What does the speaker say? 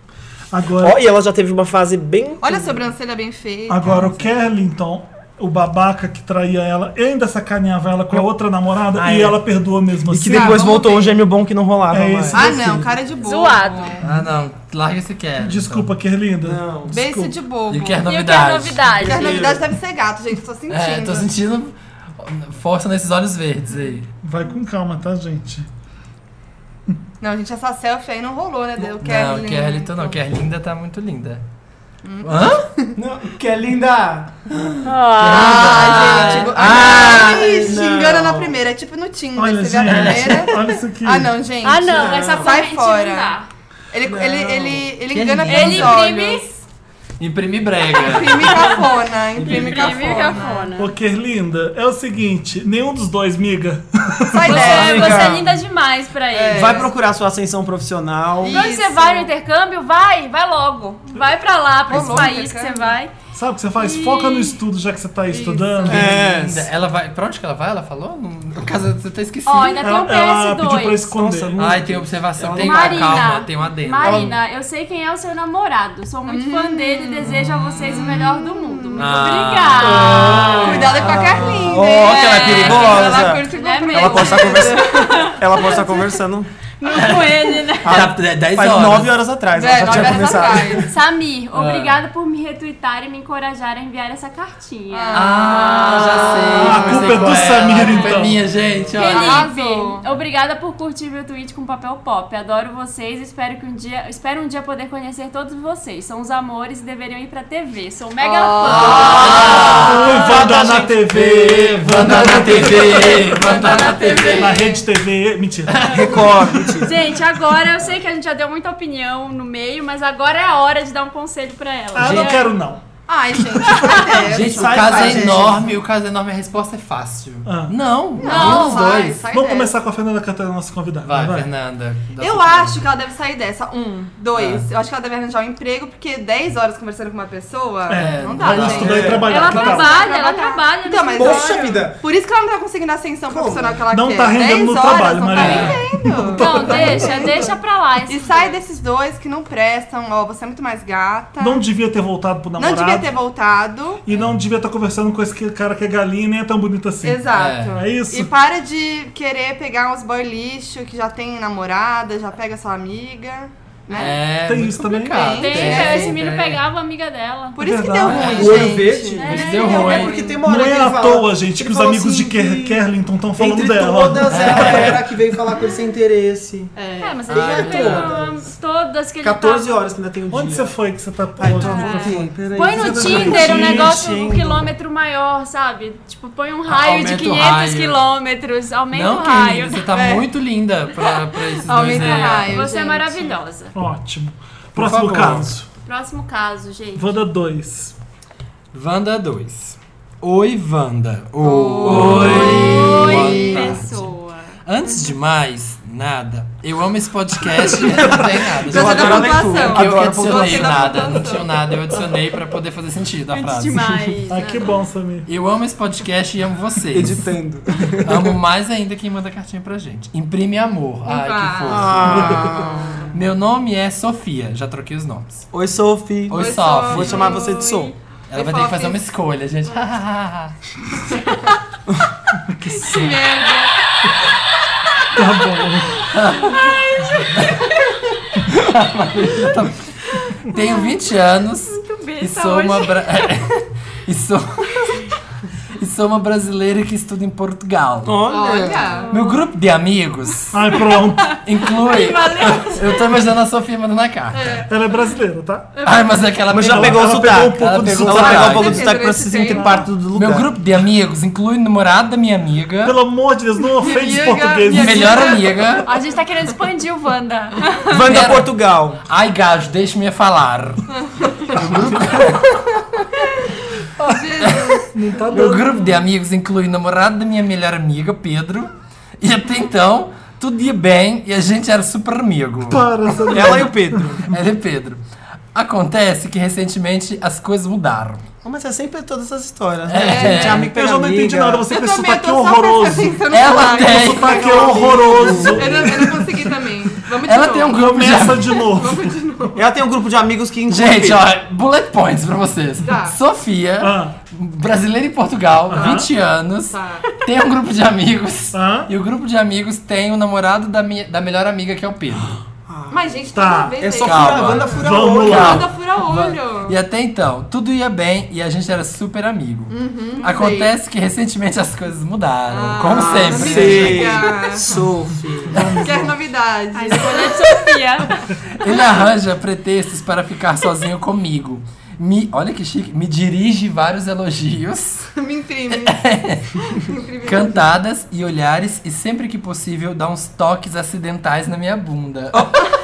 Agora, Ó, e ela já teve uma fase bem. Olha a sobrancelha bem feita. Agora, o Kerlington, o babaca que traía ela, ainda sacaneava ela com a outra namorada Ah, e é. ela perdoa mesmo E assim. que depois vamos voltou ver. um gêmeo bom que não rolava É mais. esse. Ah, Meu não, filho. cara de bobo. Zoado. Ah, não. Larga esse quer. Desculpa, Kerlinda. Não. Beijo de bobo. E quer E o que é novidade. novidade? Na novidade deve ser gato, gente. Tô sentindo. É, tô sentindo força nesses olhos verdes aí. Vai com calma, tá, gente? Não, gente, essa selfie aí não rolou, né? Deu não, quer Kerlin. Lito não. Quer linda tá muito linda. Hum. Hã? Não, que é linda! Ah, Ai, gente. ah, Ai, não. xingando na primeira. É tipo no Tinder. Olha, você vê a primeira. gente. Olha isso aqui. Ah, não, gente. Ah, não, essa foto a Sai gente fora. não dá. Ele, ele, ele, ele Que engana lindo. pelos Ele imprime- olhos. Imprime brega. Imprime cafona. Imprime Imprime cafona. Ô, Kerlinda, é o seguinte, nenhum dos dois, miga. Sai Você, dessa. você é cara. linda demais pra ele. Vai procurar sua ascensão profissional. E- Quando você Isso. vai no intercâmbio, vai, vai logo. Vai pra lá, pra esse logo, país que você intercâmbio. vai. Sabe o que você faz? Foca no estudo, já que você tá estudando. É. Linda. Ela vai. Pra onde que ela vai? Ela falou? No- No caso, você tá esquecido. Ó, ainda tem um Ela, ela pediu pra PS2. esconder. Nossa, Ai, tem observação. Tem uma Marina, calma, tem um uma adenda. Marina, eu sei quem é o seu namorado. Sou muito fã dele e desejo a vocês o melhor do mundo. Muito Ah. obrigada. Ah. Cuidado com a Carlinha. Ó, que ela é Ela perigosa. curte Ela é com mesmo. Ela pode estar conversando. Ela pode estar conversando Não com ele, né? Tá, de- 10 faz horas. né? nove horas atrás. É, ela já nove tinha horas começado. atrás. Samir, obrigada por me retweetar e me encorajar a enviar essa cartinha. Ah, já sei. A já culpa sei é qual do Samir, a culpa então. É minha, gente. olha. Felipe, Arrasou. obrigada por curtir meu tweet com papel pop. Adoro vocês, e espero que um dia, espero um dia poder conhecer todos vocês. São os amores e deveriam ir pra TV. Sou mega Ah! Ah, Oi, tá, Wanda na Wanda, gente. TV, Wanda Tá na TV, tá na TV. na Rede TV. Mentira. Record. fã. Gente, agora eu sei que a gente já deu muita opinião no meio, mas agora é a hora de dar um conselho pra ela. Ah, não Gente, quero, não. Ai, gente, vai dessa. Gente, o Sai, caso sai, é gente. enorme, o caso é enorme, a resposta é fácil. Ah. Não, Não, os vai, dois. sai Vamos dessa. começar com a Fernanda Catarina, nossa convidada. Vai, Fernanda. dá Eu sua acho que ela deve sair dessa. Um, dois. Eu acho que ela deve arranjar um emprego, porque 10 horas conversando com uma pessoa. É, não dá, vai Ela lá. gente. estudar e trabalhar. Ela que tal? trabalha, ela trabalha. Então, mas Poxa eu- vida. Por isso que ela não tá conseguindo a ascensão profissional que ela Não quer. tá rendendo 10 no horas, trabalho, não Maria. Tá Não, rendendo. deixa, deixa pra lá. E esses sai dois. desses dois que não prestam. Ó, você é muito mais gata. Não devia ter voltado pro Não namorado. devia ter voltado. E não devia estar conversando com esse cara que é galinha e nem é tão bonito assim. Exato. É. É isso. E para de querer pegar uns boy lixo que já tem namorada, já pega sua amiga, né? É, Tem muito isso também? complicado. Tem, Tem, esse menino tem. pegava a amiga dela. Por isso que deu verdade. ruim, O olho gente. verde. Mas É, deu é É ruim. porque tem uma Não hora que é ele à fala- toa, gente, ele que os fala amigos assim de Ker- que Kerlington estão falando Entre dela. todas, ela era que veio falar com ele tá- sem interesse. É, mas ele Ah, já pegou todas. todas que ele tá 14 tava. horas que ainda tem um dia. Onde você foi que você tá Ai, hoje? tô aqui, peraí. Põe no Você tá Tinder um Tinder, negócio, um Tinder. quilômetro maior, sabe? Tipo, põe um raio Aumenta de o 500 raio. quilômetros, aumenta o Não, raio. né? querida, você tá É. muito linda pra, pra esses dois. Aumenta o é. raio. Você é gente. maravilhosa. Tá Ótimo. Próximo favor. caso. Próximo caso, gente. Wanda 2. Wanda 2. Oi, Wanda. Oi. Oi, Boa tarde. pessoa. Antes de mais nada, eu amo esse podcast. não tem nada. Você gente. dá adoro a pontuação. Porque eu Adoro adicionei pontuação. nada, não tinha nada, eu adicionei pra poder fazer sentido a Antes frase. demais. Ah, que bom, Samir. Eu amo esse podcast e amo vocês. Editando. Amo mais ainda quem manda cartinha pra gente. Imprime amor. Ai, que fofo. Ah, Meu nome é Sofia. Já troquei os nomes. Oi, Sophie. Oi, Oi, Sof. Sof. Vou chamar você de Sophie. Ela vai Oi, ter que fazer Sof. uma escolha, gente. Tá bom. Tenho 20 anos Muito bem, e tá sou hoje. uma bra... e sou e sou uma brasileira que estuda em Portugal. É. Olha. Meu grupo de amigos Ai, pronto. inclui. Eu tô imaginando a Sofia mandando a carta. Ela é brasileira, tá? Ai, mas é que ela Mas já pegou- pegou ela o sotaque. pegou um pouco do Ela pegou um sotaque. pouco do sotaque pra se sentir parte do lugar. Meu grupo de amigos inclui o namorado da minha amiga, Pelo amor de Deus, não ofende os Amiga, portugueses. minha melhor amiga. A gente tá querendo expandir o Wanda. Vanda Pera. Portugal. Ai, gajo, deixe-me falar. tá Meu grupo de amigos inclui o namorado da minha melhor amiga, Pedro. E até então, tudo ia bem e a gente era super amigo. Para, Samir. Ela e o Pedro. Ele é Pedro. Acontece que recentemente as coisas mudaram. Ah, Mas é sempre todas essas histórias, É. né? gente? amigo Eu pega já não entendi amiga. nada, você com esse Também, eu sotaque tô só horroroso. pensando Ela no O tem, sotaque horroroso. Eu não, eu não consegui também. Vamos de ela novo. tem um grupo de Começa de novo. Ela tem um grupo de amigos que inclui Gente, Pedro. ó, bullet points pra vocês. Tá. Sofia, Ah. brasileira em Portugal, 20 anos, Tá. tem um grupo de amigos. Ah. E o grupo de amigos tem o namorado da, minha, da melhor amiga, que é o Pedro. Mas, gente, Tá, toda vez É só aí. furar, Wanda fura Vamos olho. lá. Wanda fura olho. E até então, tudo ia bem e a gente era super amigo. Acontece que recentemente as coisas mudaram, como sempre. Sei. Amiga. Sophie. Quer novidades. A escolha de Sofia. Ele arranja pretextos para ficar sozinho comigo. Me, olha que chique, me dirige vários elogios, Me imprime. É. Me imprime. cantadas e olhares e sempre que possível dá uns toques acidentais na minha bunda.